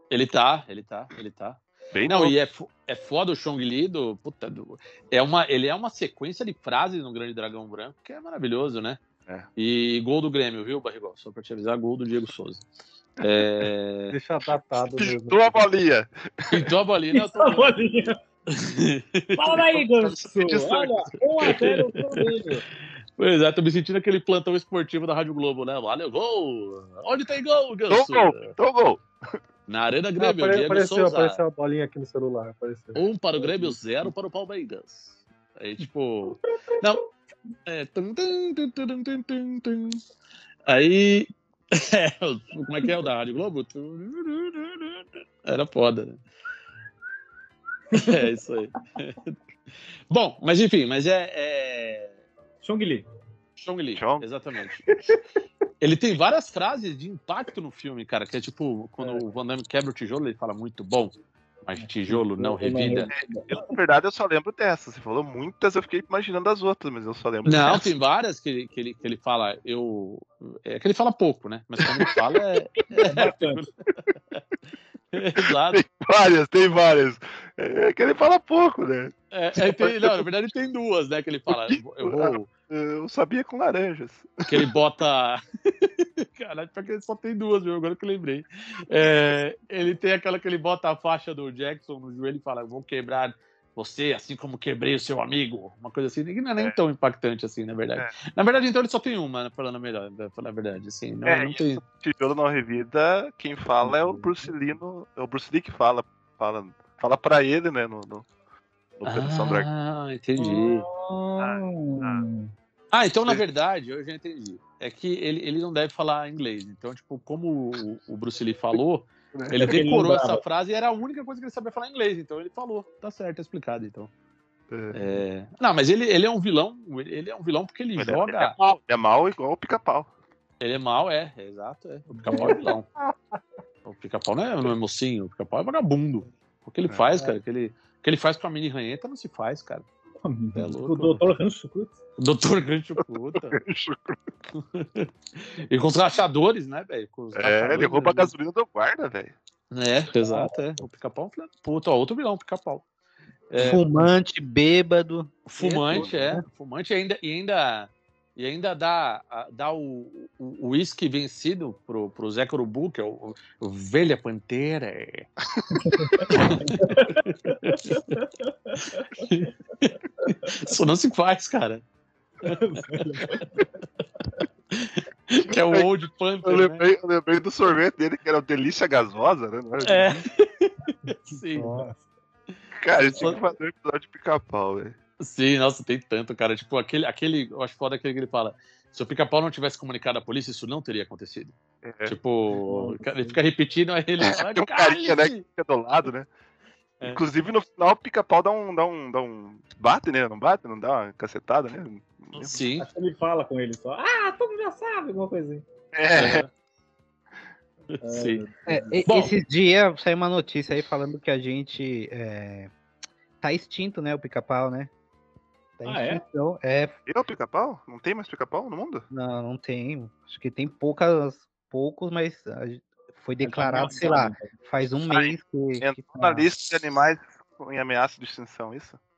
ele tá, ele tá, ele tá. Bem Não, novo. e é, fo- é foda o Chong Li do. Puta, do- é uma, ele é uma sequência de frases no Grande Dragão Branco, que é maravilhoso, né? É. E gol do Grêmio, viu, Barrigol? Só pra te avisar, gol do Diego Souza. É... Deixa datado mesmo. Pintou a bolinha. Pintou a bolinha. eu tô- é Fala aí, Ganso. Olha, 1 a 0 Pois é, tô me sentindo aquele plantão esportivo da Rádio Globo, né? Valeu, gol! Onde tem gol, Ganso? Toma gol, toma gol. Na Arena Ah, Grêmio, apare- Diego apareceu, Souza. apareceu a bolinha aqui no celular. Apareceu. Um para o Grêmio, zero para o Palmeiras. Aí, tipo. Não. É. tum, tum, tum, tum, tum, tum, tum. Aí. é, como é que é o da Rádio Globo? Era foda, né? É isso aí. Bom, mas enfim, mas é. é... Chong Li. Chong Li, Chong. exatamente. Ele tem várias frases de impacto no filme, cara, que é tipo, quando o Van Damme quebra o tijolo, ele fala muito bom, mas tijolo não revida. Eu, na verdade, eu só lembro dessa. Você falou muitas, eu fiquei imaginando as outras, mas eu só lembro Não, dessa. tem várias que, ele- que, ele, que ele fala, eu. É que ele fala pouco, né? Mas quando ele fala é. Bastante. é Exato. Várias, tem várias. É que ele fala pouco, né? É, é, tem- não, na verdade tem duas, né? Que ele fala. Eu vou. Eu sabia com laranjas. Que ele bota. Caralho, pior que ele só tem duas, viu? Agora que eu lembrei. É, ele tem aquela que ele bota a faixa do Jackson no joelho e fala: Eu vou quebrar você, assim como quebrei o seu amigo. Uma coisa assim, que não é nem tão impactante assim, na verdade. Na verdade, então ele só tem uma, né, falando melhor, pra falar a verdade. Assim, não, É, não e tem. Tijolo não revida, quem fala é o Bruce Lee. no- é o Bruce Lee que fala. Fala, fala pra ele, né? No, no, no Operação Dragão. Ah, entendi. Ah, então, na verdade, eu já entendi. É que ele, ele não deve falar inglês. Então, tipo, como o, o Bruce Lee falou, É. ele Ele decorou lembrava. essa frase e era a única coisa que ele sabia falar inglês. Então, ele falou. Tá certo, tá explicado, então. É. É, Não, mas ele, ele é um vilão. Ele é um vilão porque ele Ele é- joga... é mal, é mal igual o pica-pau. Ele é mau, é, é exato, é. O pica-pau é vilão. O pica-pau não é, não é mocinho, o pica-pau é vagabundo. O que ele faz, É. cara, o que ele, o que ele faz com a mini ranheta não se faz, cara. É louco, O doutor Rancho Cruz. O Doutor Gancho Puta. e com os rachadores, né, velho? Com os É, rachadores, ele rouba a né? gasolina do guarda, velho. É, exato, é. O pica-pau é um filho da puta, ó, outro vilão, o pica-pau. É, Fumante, bêbado. Fumante, é. Fumante e ainda, e ainda, e ainda dá, a- dá o o uísque vencido pro, pro Zé Corubu, que é o, o Velha Pantera. é. Isso não se faz, cara. que é o Old Eu Panther, né? lembrei, eu lembrei do sorvete dele, que era o Delícia Gasosa, né? Não era- É. É. Sim. Nossa. Cara, ele tinha que fazer um episódio de pica-pau, velho. Sim, nossa, tem tanto, cara. Tipo, aquele, aquele, eu acho foda aquele que ele fala. Se o pica-pau não tivesse comunicado à polícia, isso não teria acontecido. É. Tipo, cara, ele fica repetindo, aí ele fala, Tem um carinha, né, "Cálice!" que fica do lado, né? É. Inclusive, no final, o pica-pau dá um, dá, um, dá um... Bate, né? Não bate? Não dá uma cacetada, né? Sim. Acho que ele fala com ele só. Ah, todo mundo já sabe, alguma coisa assim. É, Sim. É, e- Bom. Esses dias saiu uma notícia aí falando que a gente é, tá extinto, né? O pica-pau, né? Tá em Ah, é? extinção. é? é o pica-pau? Não tem mais pica-pau no mundo? não, não tem. Acho que tem poucas, poucos, mas a gente- foi declarado, sei lá, faz um Ah, mês que. que Entrou tá. na lista de animais em ameaça de extinção, isso?